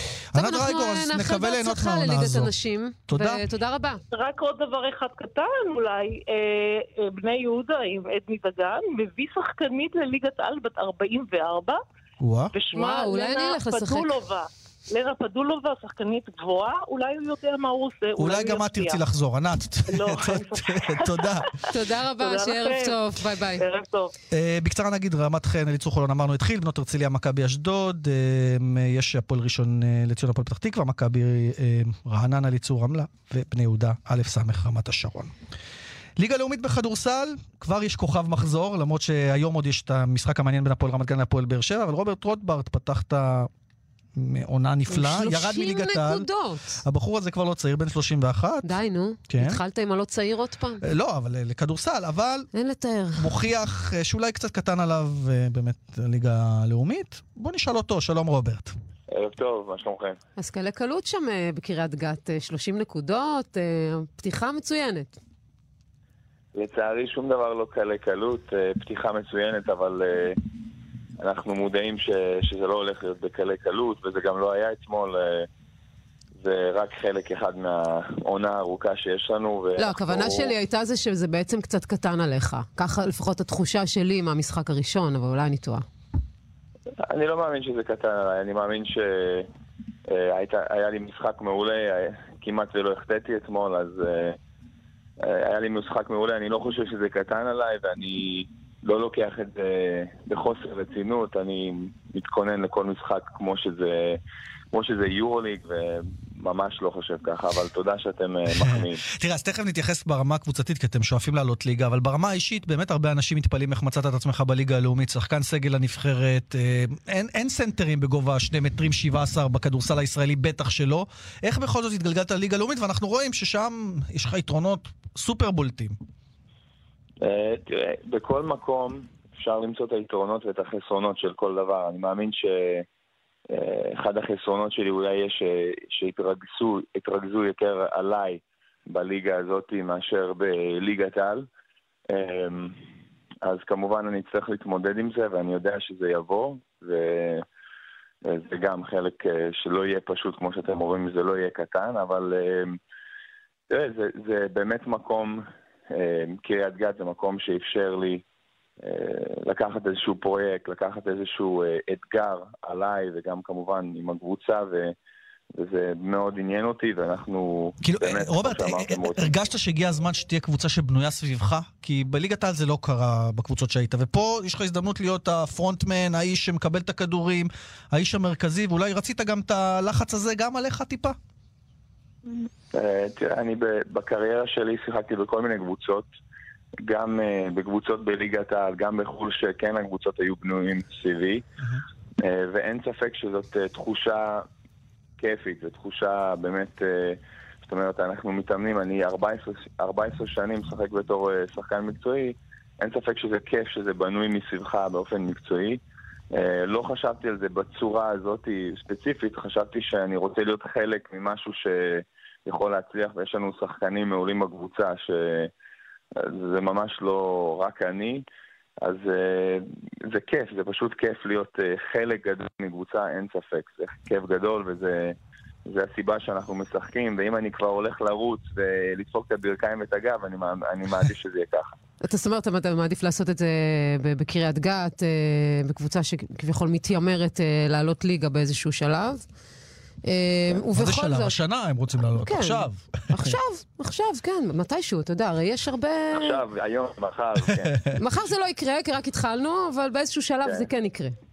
ענת רייגור, אז נקווה ליהנות מהעונה הזו. הנשים. תודה. ותודה רבה. רק עוד דבר אחד קטן אולי, אה, אה, בני יהודה עם עדני דגן מביא שחקנית לליגת על בת 44, וואה. ושמה וואו, אולי אני אלך לשחק. פדולובה. לנה פדולובה, שחקנית גבוהה, אולי הוא יודע מה הוא עושה. אולי גם את. תרצי לחזור, ענת. לא, תודה. תודה רבה, שערב. טוב. ביי ביי. ערב טוב. אה, בקצרה נגיד, רמת חן, אליצור חולון אמרנו התחיל, בנות הרצליה, מכבי אשדוד, אה, יש הפועל ראשון אה, לציון, הפועל פתח תקווה, מכבי רעננה, אליצור רמלה, ובני יהודה, א' ס' רמת השרון. ליגה לאומית בכדורסל, כבר יש כוכב מחזור, למרות שהיום עוד יש את המשחק המעניין בין הפועל רמת גן להפועל באר שבע, אבל רוברט רוטברט פתח את העונה נפלאה, ירד מליגת 30 העל. נקודות. הבחור הזה כבר לא צעיר, בן 31. די, נו. כן. התחלת עם הלא צעיר עוד פעם? אה, לא, אבל אה, לכדורסל, אבל... אין לתאר. מוכיח אה, שאולי קצת קטן עליו באמת הליגה הלאומית. בוא נשאל אותו, שלום רוברט. ערב טוב, מה שלומכם? אז קלי קלות שם בקריית גת, אה, 30 נקודות, פתיחה מצוינת. לצערי שום דבר לא קלה קלות, פתיחה מצוינת, אבל אנחנו מודעים ש, שזה לא הולך להיות בקלי קלות, וזה גם לא היה אתמול. אה, זה רק חלק אחד מהעונה הארוכה שיש לנו. לא, הכוונה שלי הייתה זה שזה בעצם קצת קטן עליך. ככה לפחות התחושה שלי מהמשחק הראשון, אבל אולי אני טועה. אני לא מאמין שזה קטן עליי, אני מאמין שהיה לי משחק מעולה, אה, כמעט ולא החטאתי אתמול, אז אה, אה, היה לי משחק מעולה, אני לא חושב שזה קטן עליי, ואני לא לוקח את זה בחוסר רצינות, אני מתכונן לכל משחק כמו שזה, כמו שזה יורוליג, וממש לא חושב ככה, אבל תודה שאתם אה, מחמיאים. תראה, אז תכף נתייחס ברמה הקבוצתית, כי אתם שואפים לעלות ליגה, אבל ברמה האישית, באמת הרבה אנשים מתפלאים איך מצאת את עצמך בליגה הלאומית, שחקן סגל הנבחרת, אה, אין, אין סנטרים בגובה 2 מטרים 17 בכדורסל הישראלי, בטח שלא. איך בכל זאת התגלגלת לליגה הלאומית, ואנחנו רואים ששם יש לך יתרונות סופר בולטים. אה, תראה, בכל מקום אפשר למצוא את היתרונות ואת החסרונות של כל דבר. אני מאמין שאחד החסרונות שלי אולי יהיה ש- שהתרכזו התרכזו יותר עליי בליגה הזאת מאשר בליגת העל. אה, אז כמובן אני אצטרך להתמודד עם זה, ואני יודע שזה יבוא, וזה גם חלק אה, שלא יהיה פשוט, כמו שאתם אומרים, זה לא יהיה קטן, אבל אה, תראה, זה, זה באמת מקום, אה, קריית גת זה מקום שאפשר לי אה, לקחת איזשהו פרויקט, לקחת איזשהו אה, אתגר עליי, וגם כמובן עם הקבוצה, ו, וזה מאוד עניין אותי, ואנחנו כאילו, באמת, רוברט, אה. הרגשת שהגיע הזמן שתהיה קבוצה שבנויה סביבך? כי בליגת העל זה לא קרה בקבוצות שהיית, ופה יש לך הזדמנות להיות הפרונטמן, האיש שמקבל את הכדורים, האיש המרכזי, ואולי רצית גם את הלחץ הזה גם עליך טיפה? אה, תראה, אני בקריירה שלי שיחקתי בכל מיני קבוצות, גם אה, בקבוצות בליגת העל, גם בחו"ל, שכן הקבוצות היו בנויים סביבי, אה, ואין ספק שזאת תחושה כיפית, זו תחושה באמת, זאת אומרת, אנחנו מתאמנים, אני 14, 14 שנים משחק בתור שחקן מקצועי, אין ספק שזה כיף שזה בנוי מסביבך באופן מקצועי. לא חשבתי על זה בצורה הזאת ספציפית, חשבתי שאני רוצה להיות חלק ממשהו שיכול להצליח, ויש לנו שחקנים מעולים בקבוצה, שזה ממש לא רק אני, אז אה, זה כיף, זה פשוט כיף להיות אה, חלק גדול מקבוצה, אין ספק, זה כיף גדול וזה... זה הסיבה שאנחנו משחקים, ואם אני כבר הולך לרוץ ולדפוק את הברכיים ואת הגב, אני, אני מעדיף שזה יהיה ככה. זאת אומרת, אתה מעדיף לעשות את זה בקריית גת, אה, בקבוצה שכביכול מתיימרת לעלות ליגה באיזשהו שלב. אה, מה זה. השנה הם רוצים לעלות, כן. עכשיו. עכשיו, עכשיו, כן, מתישהו, אתה יודע, הרי יש הרבה... עכשיו, היום, מחר, כן. מחר זה לא יקרה, כי רק התחלנו, אבל באיזשהו שלב זה כן יקרה.